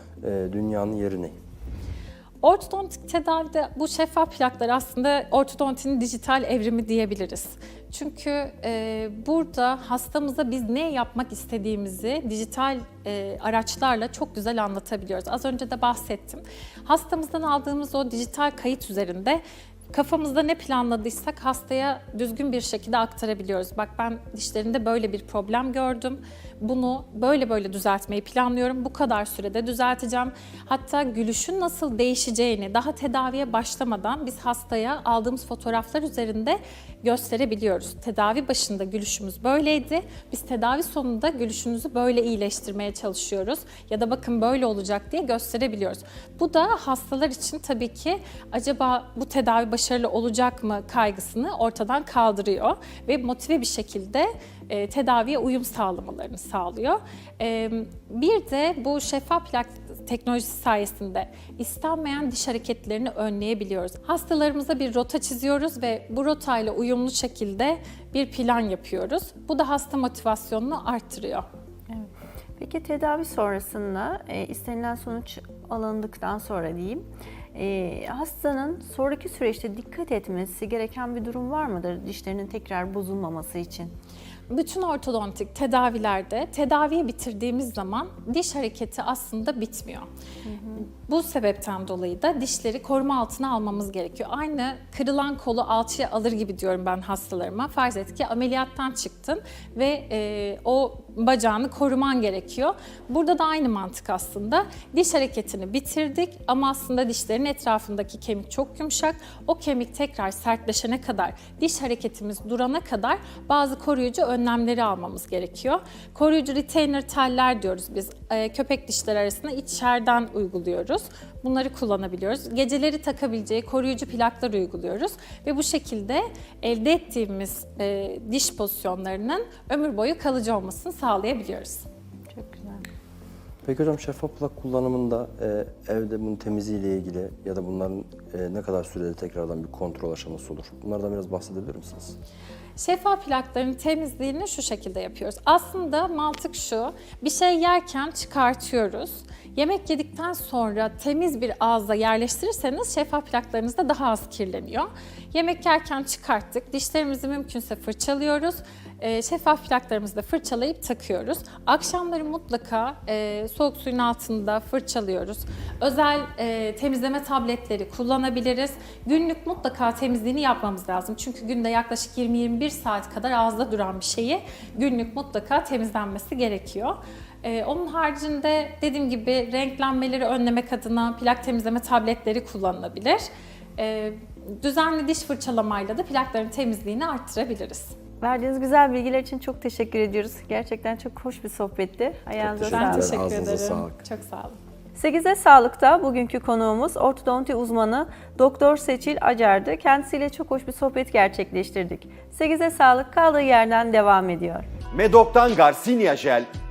e, dünyanın yeri ne? Ortodontik tedavide bu şeffaf plaklar aslında ortodontinin dijital evrimi diyebiliriz. Çünkü e, burada hastamıza biz ne yapmak istediğimizi dijital e, araçlarla çok güzel anlatabiliyoruz. Az önce de bahsettim. Hastamızdan aldığımız o dijital kayıt üzerinde kafamızda ne planladıysak hastaya düzgün bir şekilde aktarabiliyoruz. Bak ben dişlerinde böyle bir problem gördüm. Bunu böyle böyle düzeltmeyi planlıyorum. Bu kadar sürede düzelteceğim. Hatta gülüşün nasıl değişeceğini daha tedaviye başlamadan biz hastaya aldığımız fotoğraflar üzerinde gösterebiliyoruz. Tedavi başında gülüşümüz böyleydi. Biz tedavi sonunda gülüşünüzü böyle iyileştirmeye çalışıyoruz. Ya da bakın böyle olacak diye gösterebiliyoruz. Bu da hastalar için tabii ki acaba bu tedavi başarılı olacak mı kaygısını ortadan kaldırıyor ve motive bir şekilde e, tedaviye uyum sağlamalarını sağlıyor. E, bir de bu şeffaf plak teknolojisi sayesinde istenmeyen diş hareketlerini önleyebiliyoruz. Hastalarımıza bir rota çiziyoruz ve bu rotayla uyumlu şekilde bir plan yapıyoruz. Bu da hasta motivasyonunu arttırıyor. Peki tedavi sonrasında e, istenilen sonuç alındıktan sonra diyeyim e, hastanın sonraki süreçte dikkat etmesi gereken bir durum var mıdır dişlerinin tekrar bozulmaması için? Bütün ortodontik tedavilerde tedaviyi bitirdiğimiz zaman diş hareketi aslında bitmiyor. Bu sebepten dolayı da dişleri koruma altına almamız gerekiyor. Aynı kırılan kolu alçıya alır gibi diyorum ben hastalarıma. Farz et ki ameliyattan çıktın ve e, o bacağını koruman gerekiyor. Burada da aynı mantık aslında. Diş hareketini bitirdik ama aslında dişlerin etrafındaki kemik çok yumuşak. O kemik tekrar sertleşene kadar, diş hareketimiz durana kadar bazı koruyucu önlemleri almamız gerekiyor. Koruyucu retainer teller diyoruz biz. E, köpek dişleri arasında içeriden uyguluyoruz. Bunları kullanabiliyoruz. Geceleri takabileceği koruyucu plaklar uyguluyoruz ve bu şekilde elde ettiğimiz e, diş pozisyonlarının ömür boyu kalıcı olmasını sağlayabiliyoruz. Çok güzel. Peki hocam şeffaf plak kullanımında e, evde bunun temizliğiyle ilgili ya da bunların e, ne kadar sürede tekrardan bir kontrol aşaması olur? Bunlardan biraz bahsedebilir misiniz? Şeffaf plakların temizliğini şu şekilde yapıyoruz. Aslında mantık şu, bir şey yerken çıkartıyoruz. Yemek yedikten sonra temiz bir ağızda yerleştirirseniz şeffaf plaklarınız da daha az kirleniyor. Yemek yerken çıkarttık, dişlerimizi mümkünse fırçalıyoruz. Ee, şeffaf plaklarımızı da fırçalayıp takıyoruz. Akşamları mutlaka e, soğuk suyun altında fırçalıyoruz. Özel e, temizleme tabletleri kullanabiliriz. Günlük mutlaka temizliğini yapmamız lazım. Çünkü günde yaklaşık 20-21 saat kadar ağızda duran bir şeyi günlük mutlaka temizlenmesi gerekiyor. Ee, onun haricinde dediğim gibi renklenmeleri önlemek adına plak temizleme tabletleri kullanılabilir. Ee, düzenli diş fırçalamayla da plakların temizliğini arttırabiliriz. Verdiğiniz güzel bilgiler için çok teşekkür ediyoruz. Gerçekten çok hoş bir sohbetti. Ayağınıza Ben sağlık. ederim. teşekkür Ağzınıza ederim. sağlık. Çok sağ olun. 8'e Sağlık'ta bugünkü konuğumuz ortodonti uzmanı Doktor Seçil Acar'dı. Kendisiyle çok hoş bir sohbet gerçekleştirdik. 8'e Sağlık kaldığı yerden devam ediyor. Medok'tan Garcinia Jel